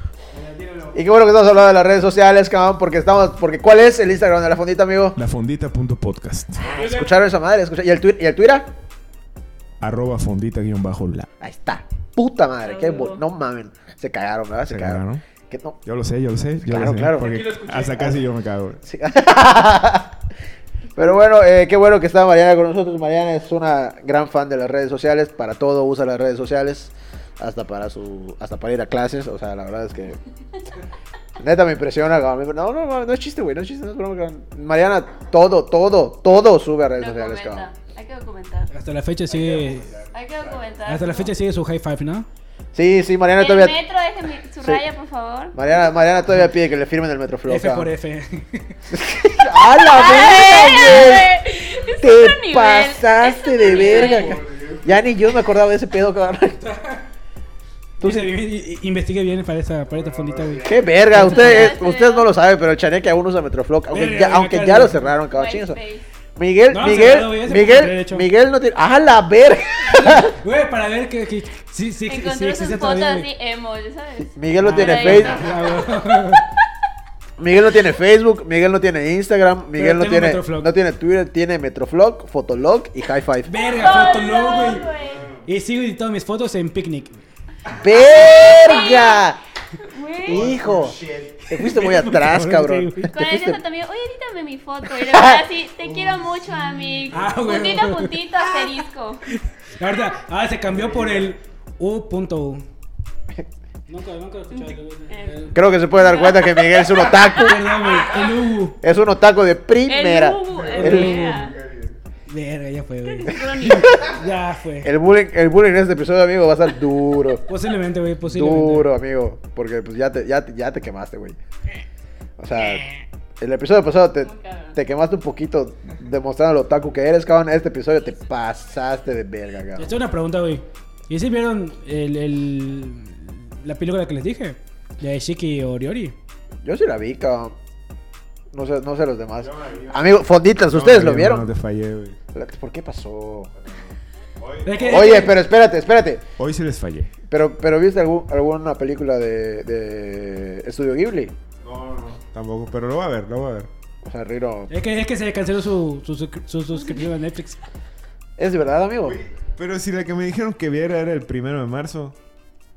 Y qué bueno que estamos hablando de las redes sociales, cabrón, porque estamos, porque ¿cuál es el Instagram de la fondita, amigo? Lafondita.podcast. ¿Escucharon esa madre? ¿Escucharon? ¿Y el Twitter? ¿Y el Twitter? Arroba fondita guión bajo la. Ahí está. Puta madre, qué Ah, bu- huevo. No mamen. Se cagaron, ¿verdad? Se, Se cagaron. cagaron. Que no. Yo lo sé, yo lo sé. Yo Claro, lo sé, claro. Porque hasta casi yo me cago, güey. Sí. Pero bueno, eh, qué bueno que está Mariana con nosotros. Mariana es una gran fan de las redes sociales. Para todo usa las redes sociales. Hasta para su hasta para ir a clases. O sea, la verdad es que. Neta me impresiona. cabrón. No, no, no, no es chiste, güey. No es chiste, no es broma, cabrón. Mariana, todo, todo, todo sube a redes sociales, Documenta. cabrón. Hay que documentar. Hasta la fecha sigue. Hay que documentar. Hasta la fecha sigue su high five, ¿no? Sí, sí, Mariana El todavía. metro, deje mi- su Sí. raya, por favor. Mariana, Mariana todavía pide que le firmen el Metroflow. F por cabrón. F. ¡A la verga, güey! ¡Ay, güey! Es Te otro nivel, pasaste es otro de nivel. verga. ca- Ya ni yo me acordaba de ese pedo, cabrón. Tú se investigue bien para esa, para esta fondita, güey. Qué verga, ustedes Este- ustedes no lo saben, pero el Chaneque aún usa Metroflog, aunque Verga, ya, me aunque ya cargo. lo cerraron, cabrón. chingas. MySpace. Miguel, No, Miguel, cerrado, güey, ese me Miguel, encontré, de hecho. Miguel no tiene. ¡Ah, la verga! Güey, para ver que, que sí, sí, sí, Encontró sus existe fotos todavía, así güey. emo, ¿sabes? Miguel no Ah, tiene ahí Facebook, está. Ah, Miguel no tiene Facebook, Miguel no tiene Instagram, Miguel no tengo tiene, Metroflog. no tiene Twitter, tiene Metroflog, Fotolog y High güey. Five. Verga, foto Oh, no, no, güey. Y sigo editando mis fotos en picnic. Ah, ¡Verga! Güey. Hijo, te fuiste muy atrás, Cabrón, cabrón. Te sí, güey. Con fuiste- eso también, oye, edítame mi foto. Y le ponía así, te quiero mucho, amigo. Ah, güey. Puntito, puntito, asterisco. La verdad, ahora se cambió por el U.U. Nunca, nunca lo escuchaba. Eh. Creo que se puede dar cuenta que Miguel es un otaku. Perdón, güey. El U. Es un otaco de primera. El bubu, el El- mira. Verga, ya fue, güey. Crónico. Ya fue. El bullying, el bullying en este episodio, amigo, va a ser duro. Posiblemente, güey, posiblemente. duro, amigo. Porque pues ya te, ya, te- ya te quemaste, güey. O sea, el episodio pasado te, Muy cabrón. te quemaste un poquito demostrando lo otaku que eres, cabrón. Este episodio te pasaste de verga, Esta cabrón. es una pregunta, güey. ¿Y si vieron el, el, la película que les dije? La de Shiki Oriori. Yo sí la vi, cabrón. No sé, no sé los demás. Amigo, fonditas, ¿ustedes No, lo yo vieron? No, te fallé, güey. ¿Por qué pasó? Es que- Oye, pero espérate, espérate. Hoy sí les fallé. Pero, pero ¿viste algún- alguna película de, de Estudio Ghibli? No, no. Tampoco, pero lo va a ver, lo va a ver. O sea, Riro. Es que, es que se le canceló su, su, su, su suscripción a Netflix. ¿Es de verdad, amigo? Pero si la que me dijeron que viera era el primero de marzo.